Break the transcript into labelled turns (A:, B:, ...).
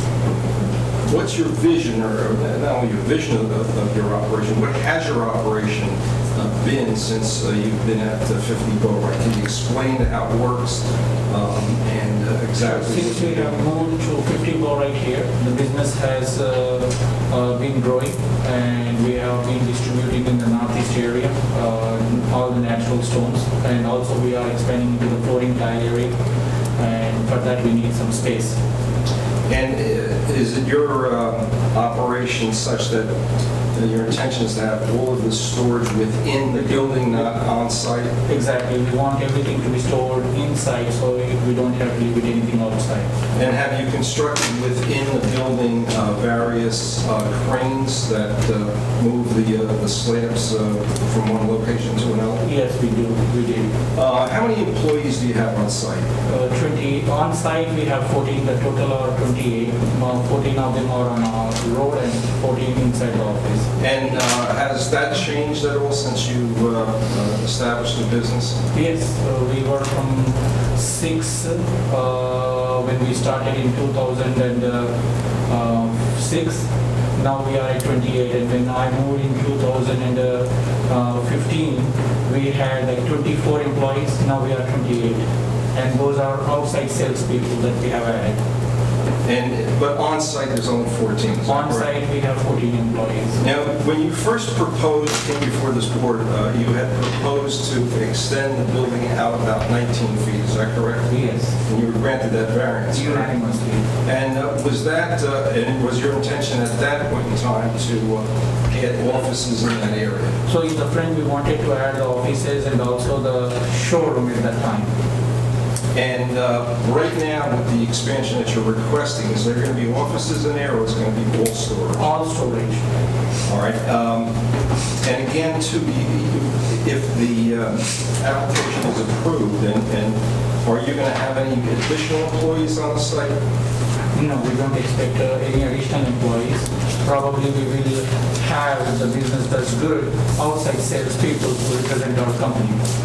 A: what's your vision, or not only your vision of, of- of your operation, what has your operation uh, been since uh, you've been at uh, 50 Boat Can you explain how it works um, and uh, exactly?
B: Since we have moved uh, to 50 more right here, the business has uh, uh, been growing and we have been distributing in the northeast area, uh, all the natural stones. And also we are expanding into the flooring tile area and for that we need some space.
A: And uh, is it your um, operation such that uh, your intention is to have all of the storage within the building, not on-site?
B: Exactly, we want everything to be stored inside so we don't have to leave it anything outside.
A: And have you constructed within the building uh, various uh, cranes that uh, move the uh, the slabs uh, from one location to another?
B: Yes, we do, we do.
A: Uh, How many employees do you have on site?
B: Uh, 20, on site we have 14, the total are 28. Uh, 14 of them are on our road and 14 inside the office.
A: And uh, has that changed at all since you uh, uh, established the business?
B: Yes, uh, we were from 6 uh, when we started in 2006. uh, Now we are at 28 and when I moved in 2015, uh, we had like 24 employees, now we are 28. And those are outside salespeople that we have added.
A: And, but on site, there's only 14, is that
B: On
A: correct?
B: site we have 14 employees.
A: Now, when you first proposed, came before this board, uh, you had proposed to extend the building out about 19 feet, is that correct?
B: Yes,
A: And you were granted that variance, correct?
B: unanimously.
A: And uh, was that, uh, and was your intention at that point in time to uh, get offices in that area?
B: So in the front, we wanted to add the offices and also the showroom at that time.
A: And uh, right now, with the expansion that you're requesting, is there going to be offices in there, or is it going to be all storage? All
B: All storage.
A: right. um, And again, to be, if the uh, application is approved, and and are you going to have any additional employees on the site?
B: No, we don't expect uh, any additional employees. Probably we will have the business that's good outside salespeople who represent our company.